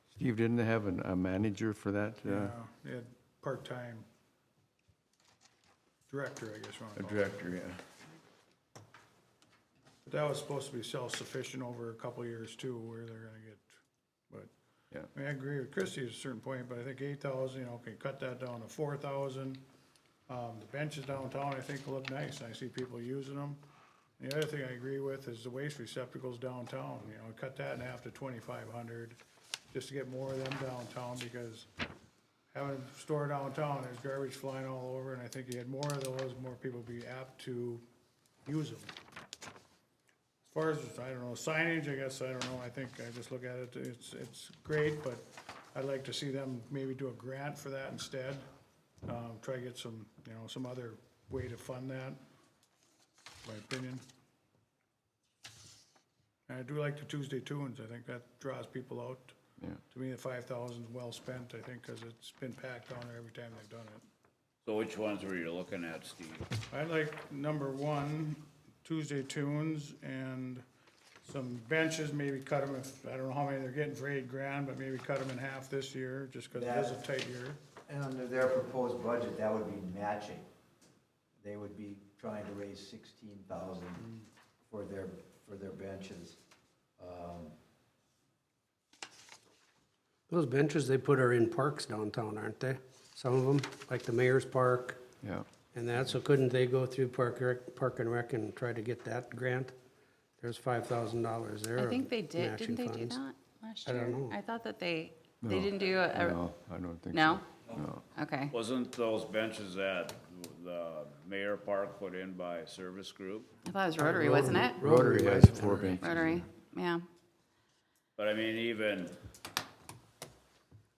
Steve, didn't they have an- a manager for that? uh, Yeah. They had part-time director, I guess you want A to call it. director, yeah. But that was supposed to be self-sufficient over a couple of years too, where they're gonna get, but. Yeah. I mean, I agree with Christie at a certain point, but I think eight thousand, you know, can cut that down to four thousand. Um, the benches downtown, I think look nice, and I see people using them. And The other thing I agree with is the waste receptacles downtown, you know, cut that in half to twenty-five hundred, just to get more of them downtown, because having a store downtown, there's garbage flying all over, and I think you had more of those, more people would be apt to use them. As far as, I don't know, signage, I guess, I don't know, I think I just look at it, it's, it's great, but I'd like to see them maybe do a grant for that instead. Um, try to get some, you know, some other way to fund that, my opinion. And I do like the Tuesday tunes, I think that draws people out. Yeah. To me, the five thousand is well spent, I think, cause it's been packed down there every time they've done it. So which ones were you looking at, Steve? I like number one, Tuesday tunes and some benches, maybe cut them if, I don't know how many they're getting for eight grand, but maybe cut them in half this year, just because it is a tight year. And under their proposed budget, that would be matching. They would be trying to raise sixteen thousand for their, for their benches. Um, Those benches they put are in parks downtown, aren't they? Some of them, like the mayor's park Yeah. and that, so couldn't they go through Park Rec, Park and Rec and try to get that grant? There's five thousand dollars there. I of think they did, matching didn't they do funds. that last I year? don't know. I thought that they, No, they didn't do a- a, No, I don't think so. no? Okay, Wasn't those benches that the Mayor Park put in by Service Group? I thought it was Rotary, wasn't it? Rotary has four benches. Rotary, yeah. But I mean, even